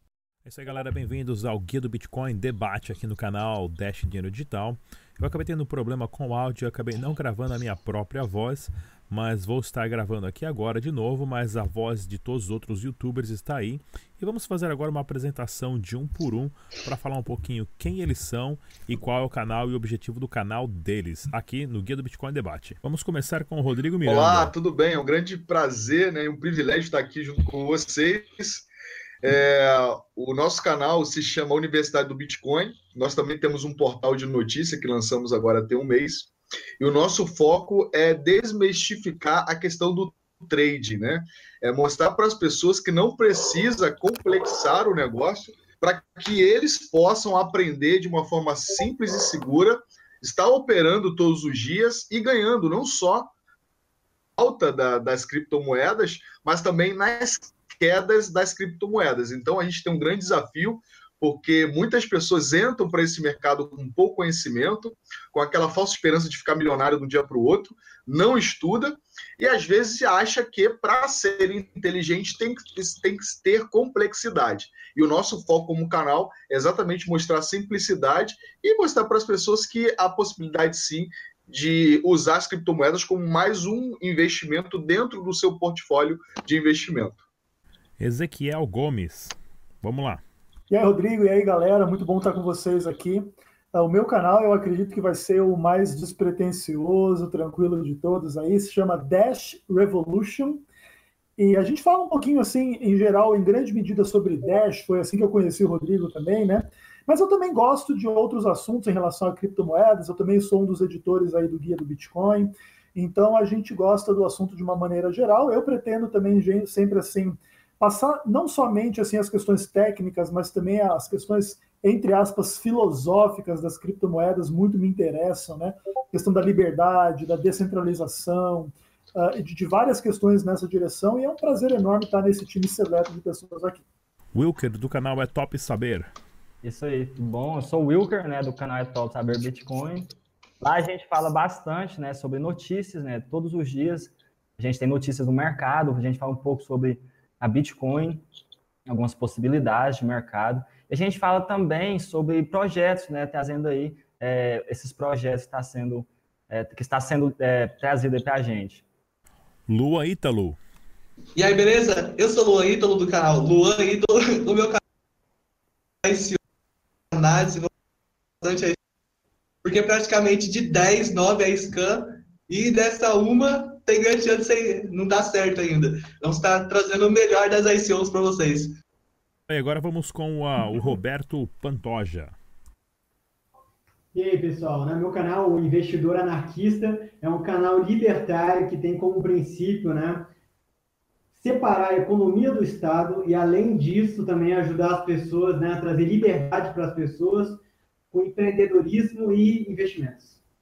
É isso aí, galera. Bem-vindos ao Guia do Bitcoin Debate aqui no canal Dash Dinheiro Digital. Eu acabei tendo um problema com o áudio, acabei não gravando a minha própria voz, mas vou estar gravando aqui agora de novo, mas a voz de todos os outros youtubers está aí. E vamos fazer agora uma apresentação de um por um para falar um pouquinho quem eles são e qual é o canal e o objetivo do canal deles, aqui no Guia do Bitcoin Debate. Vamos começar com o Rodrigo Miranda. Olá, tudo bem? É um grande prazer né, e um privilégio estar aqui junto com vocês. É, o nosso canal se chama Universidade do Bitcoin. Nós também temos um portal de notícia que lançamos agora tem um mês. E o nosso foco é desmistificar a questão do trade, né? É mostrar para as pessoas que não precisa complexar o negócio para que eles possam aprender de uma forma simples e segura, estar operando todos os dias e ganhando não só alta da, das criptomoedas, mas também nas quedas das criptomoedas. Então, a gente tem um grande desafio, porque muitas pessoas entram para esse mercado com pouco conhecimento, com aquela falsa esperança de ficar milionário de um dia para o outro, não estuda e às vezes acha que para ser inteligente tem que, tem que ter complexidade. E o nosso foco como canal é exatamente mostrar simplicidade e mostrar para as pessoas que há possibilidade sim de usar as criptomoedas como mais um investimento dentro do seu portfólio de investimento. Ezequiel Gomes. Vamos lá. E aí, Rodrigo, e aí, galera, muito bom estar com vocês aqui. Ah, o meu canal, eu acredito que vai ser o mais despretensioso, tranquilo de todos aí, se chama Dash Revolution. E a gente fala um pouquinho assim, em geral, em grande medida sobre Dash, foi assim que eu conheci o Rodrigo também, né? Mas eu também gosto de outros assuntos em relação a criptomoedas, eu também sou um dos editores aí do Guia do Bitcoin, então a gente gosta do assunto de uma maneira geral. Eu pretendo também sempre assim passar não somente assim as questões técnicas, mas também as questões entre aspas filosóficas das criptomoedas muito me interessam, né? A questão da liberdade, da descentralização, uh, de, de, várias questões nessa direção e é um prazer enorme estar nesse time seleto de pessoas aqui. Wilker do canal é Top Saber. Isso aí, bom. Eu sou o Wilker, né, do canal é Top Saber Bitcoin. Lá a gente fala bastante, né, sobre notícias, né? Todos os dias a gente tem notícias do mercado, a gente fala um pouco sobre a Bitcoin, algumas possibilidades de mercado. E a gente fala também sobre projetos, né, trazendo aí é, esses projetos que está sendo, é, que está sendo é, trazido para a gente. Lua Ítalo. E aí, beleza? Eu sou Lua Ítalo do canal Luan Ítalo, do meu canal análise bastante aí, porque praticamente de 10, 9 é scan, e dessa uma tem grande chance de não dar certo ainda. Vamos estar trazendo o melhor das ICOs para vocês. E agora vamos com a, o Roberto Pantoja. E aí, pessoal, né? meu canal, o Investidor Anarquista, é um canal libertário que tem como princípio né, separar a economia do Estado e, além disso, também ajudar as pessoas, né, a trazer liberdade para as pessoas com empreendedorismo e investimentos.